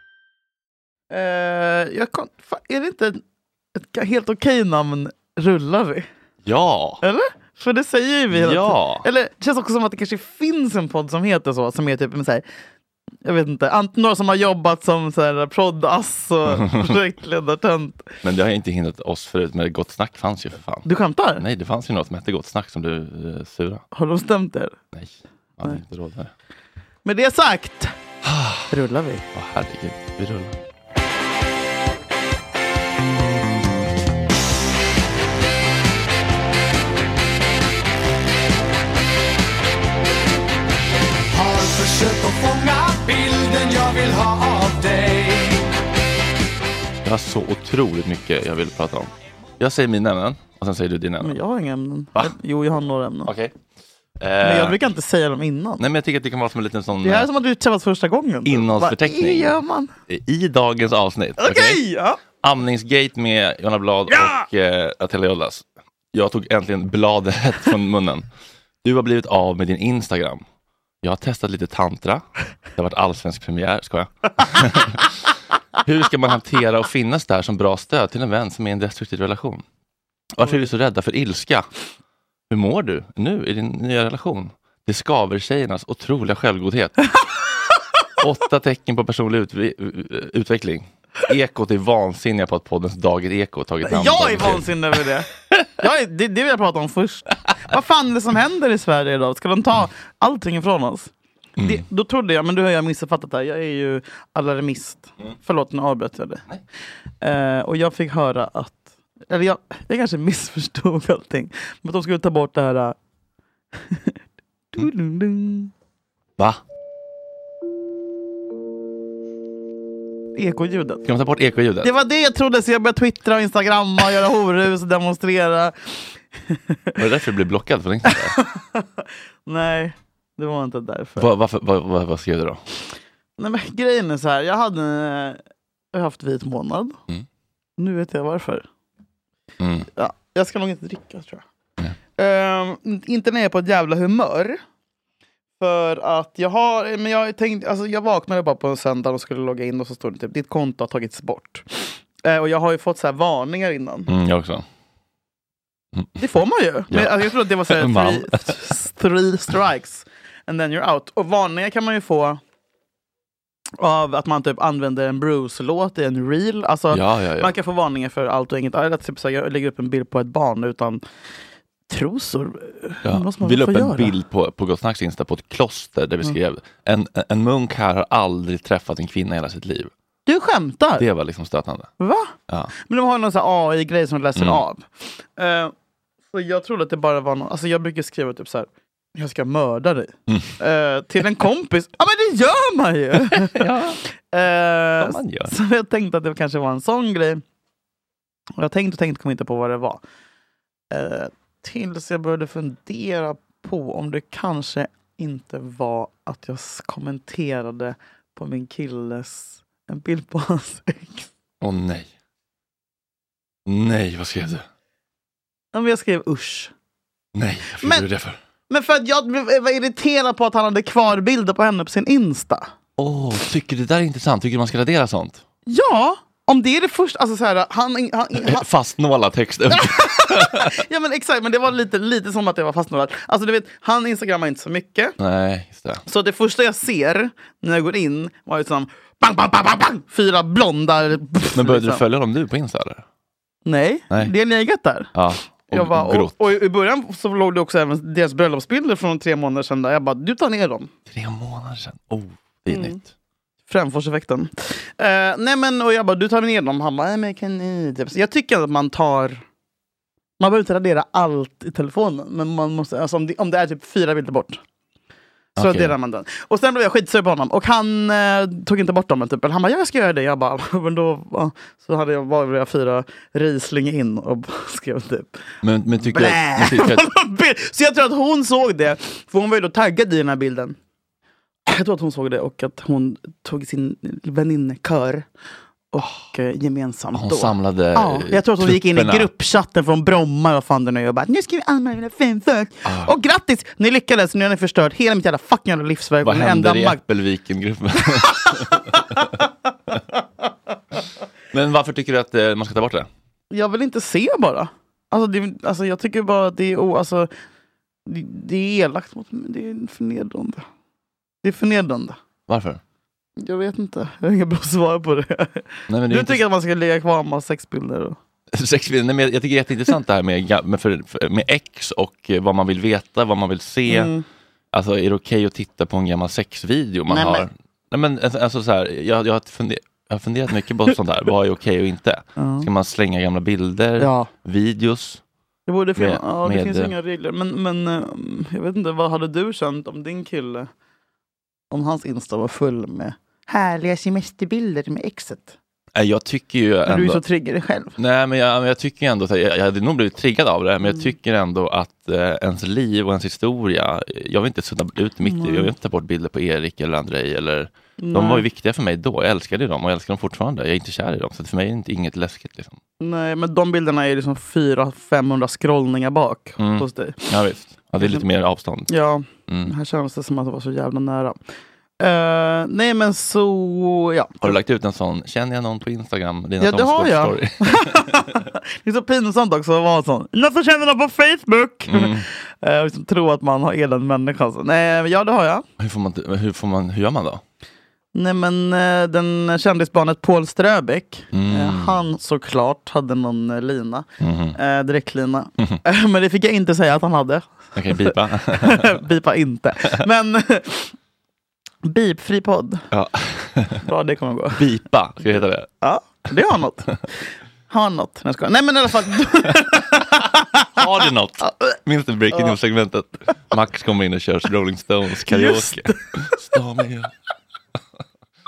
Eh, jag kom, fa, är det inte ett ga- helt okej namn, Rullari? Ja! Eller? För det säger ju vi hela Ja. tiden. Eller det känns också som att det kanske finns en podd som heter så, som är typ med så här, jag vet inte, ant- några som har jobbat som så här proddass och projektledartönt. Men det har ju inte hindrat oss förut, men Gott Snack fanns ju för fan. Du skämtar? Nej, det fanns ju något som hette Gott Snack som du eh, sura. Har de stämt er? Nej, man hade inte råd med det. Med det sagt rullar vi. Åh herregud, vi rullar. Har försökt att fånga bilden jag vill ha av dig Jag har så otroligt mycket jag vill prata om. Jag säger mina ämnen och sen säger du dina Men ämnen. jag har inga ämnen. Va? Jo, jag har några ämnen. Okej. Men jag Eh, brukar inte säga dem innan. Nej men jag tycker att det kan vara som en liten sån... Det här är eh, som att vi träffas första gången. Innehållsförteckning. Vad gör man? eh, I dagens avsnitt. Okej! okej? Ja. Amningsgate med Jonna Blad och eh, Attilda Jollas. Jag tog äntligen bladet från munnen. Du har blivit av med din Instagram. Jag har testat lite tantra. Det har varit allsvensk premiär, ska jag. Hur ska man hantera och finnas där som bra stöd till en vän som är i en destruktiv relation? Varför är vi så rädda för ilska? Hur mår du nu i din nya relation? Det skaver tjejernas otroliga självgodhet. Åtta tecken på personlig utvi- utveckling. Ekot är vansinniga på att poddens Dagen Eko tagit namn. Jag är Dagen till. vansinnig över det. Jag är, det. Det vill jag prata om först. Vad fan är det som händer i Sverige idag? Ska de ta allting ifrån oss? Det, då trodde jag, men du har jag missuppfattat det här. Jag är ju alarmist. Förlåt, nu avbröt jag dig. Eh, och jag fick höra att, eller jag, jag kanske missförstod allting, men att de skulle ta bort det här... eh, dun-dun-dun. Va? Ekoljudet. Ska man ta bort ekoljudet? Det var det jag trodde, så jag började twittra och instagramma, göra horhus och demonstrera. Var det därför du blev blockad från Instagram? Nej, det var inte därför. vad, varför, vad, vad, vad skrev du då? Nej, men grejen är så här, jag hade eh, jag har haft vit månad. Mm. Nu vet jag varför. Mm. Ja, jag ska nog inte dricka tror jag. Ehm, in- inte när jag är på ett jävla humör. För att jag har, men jag tänkte, alltså jag vaknade bara på en söndag och skulle logga in och så stod det typ ditt konto har tagits bort. Eh, och jag har ju fått så här varningar innan. Mm, jag också. Det får man ju. Men, alltså, jag tror att det var så här, Man. three, three strikes and then you're out. Och varningar kan man ju få av att man typ använder en Bruce-låt i en reel. Alltså, Ja, ja, ja. Man kan få varningar för allt och inget. Eller typ så här, jag lägger upp en bild på ett barn utan trosor. Det Ja. måste man Vi väl la upp få en göra. Mm. bild på, på Gott Snacks Insta på ett kloster där vi skrev en, en munk här har aldrig träffat en kvinna i hela sitt liv. Du skämtar? Det var liksom stötande. Va? Ja. Men de har någon sån här AI-grej som läser Mm. av. Eh, så jag trodde att det bara var någon, alltså jag brukar skriva typ så här. Jag ska mörda dig. Mm. Eh, till en kompis. Ja men det gör man ju! Eh, man gör. Så jag tänkte att det kanske var en sån grej. Och jag tänkte och tänkte kom inte på vad det var. Eh, tills jag började fundera på om det kanske inte var att jag s- kommenterade på min killes, en bild på hans ex. Åh nej. Nej, vad skrev du? Ja, men Jag skrev usch. Nej, varför Men- gjorde du det för? Men för att jag blev- eh, var irriterad på att han hade kvar bilder på henne på sin Insta. Åh, tycker du det där är intressant? Tycker du man ska radera sånt? Ja, om det är det första, alltså så här, han, han, han, Eh, Fastnåla texten. ja men exakt, men det var lite, lite som att jag var fastnålad. Alltså du vet, han instagrammar inte så mycket. nej, just det. Så det första jag ser när jag går in var liksom bang, bang, bang, bang, bang, fyra blonda. Men började du följa dem nu på Insta eller? Nej, Nej. det har legat där. Ja, och jag bara, och, grott. och i början så låg det också även deras bröllopsbilder från tre månader sedan. Där. Jag bara, du tar ner dem. Tre månader sedan. Oh, Mm. pinigt. Framforseffekten. Eh, nej men, och jag bara, du tar ner dem. Han bara, nej men kan ni... typ. Så Jag tycker att man tar... Man behöver inte radera allt i telefonen, men man måste, alltså om, det, om det är typ fyra bilder bort. Så Okej. raderar man den. Och sen blev jag skitsur på honom. Och han eh, tog inte bort dem. Typ. Eller Han bara, jag ska göra det. Jag bara, men då... ja. Så hade jag, var jag fyra Riesling in och skrev typ... Men, men tycker du Blä! att... men tycker du att så jag tror att hon såg det, för hon var ju då taggad i den här bilden. Jag tror att hon såg det och att hon tog sin väninnekör och eh, gemensamt hon då. samlade Ja, jag tror att hon gick in i trupperna? gruppchatten från Bromma och fan det nu och bara nu ska vi anmäla fem folk. Ah. Och grattis! Ni lyckades, nu har ni förstört hela mitt jävla fucking jävla livsverk. Vad och den enda händer i makt- Äppelviken-gruppen? men varför tycker du att eh, man ska ta bort det? jag vill inte se bara. Alltså, det, alltså jag tycker bara att det är, o- alltså, det, det är elakt mot mig. Det är förnedrande. Det är förnedrande. Varför? Jag vet inte. Jag har inga bra svar på det. Nej, men det är Du inte- tycker att man ska ligga kvar med sexbilder? Och... Sex bilder. Nej, men jag tycker det är jätteintressant det här med, ga- med, för, för, med ex och eh, vad man vill veta, vad man vill se. Mm. Alltså är det okej att titta på en gammal sexvideo man Nej, men- har? Nej men alltså- alltså så här, jag, jag, har funde- jag har funderat mycket på sånt här, vad är okej och inte? Ska man slänga gamla bilder, Ja. videos? Det, borde fin- Med- ja, det med- finns inga regler. Men, men eh, jag vet inte, vad hade du känt om din kille, om hans Insta var full med härliga semesterbilder med exet? Nej, Jag tycker ju Men ändå... du är ju så trigger själv. Nej, men jag, men jag tycker ändå, att jag, jag hade nog blivit triggad av det, men Mm. jag tycker ändå att eh, ens liv och ens historia, eh, jag vill inte sudda ut mitt liv, jag vill inte ta bort bilder på Erik eller Andrei eller De var ju viktiga för mig då, jag älskade ju dem och jag älskar dem fortfarande. Jag är inte kär i dem, så för mig är det inte, inget läskigt. Liksom. Nej, men de bilderna är liksom 400-500 scrollningar bak Mm. hos dig. Ja, visst. Ja, det är lite mer avstånd. Ja, Mm. här känns det som att det var så jävla nära. Eh, nej men så, ja. Har du lagt ut en sån, känner jag någon på Instagram? Dina Ja, det har jag. Story. Det är så pinsamt också att vara sån. Någon som känner någon på Facebook! Eh, och liksom tro att man har är den människan. Så, Nej, men ja det har jag. Hur, får man, hur, får man, hur gör man då? Nej men eh, den kändisbarnet Paul Ströbeck, eh, han såklart hade någon eh, lina. Eh, direktlina. Eh, men det fick jag inte säga att han hade. Jag kan ju pipa. Bipa inte. Men bipfri podd. ja. Bra det kommer gå. Bipa, ska det heta det? Ja, det har något. Har något. Nej, jag skojar. Nej men i alla fall. Har du något? Minns du Breaking News-segmentet? Max kommer in och kör Rolling Stones Just karaoke. Stå mig.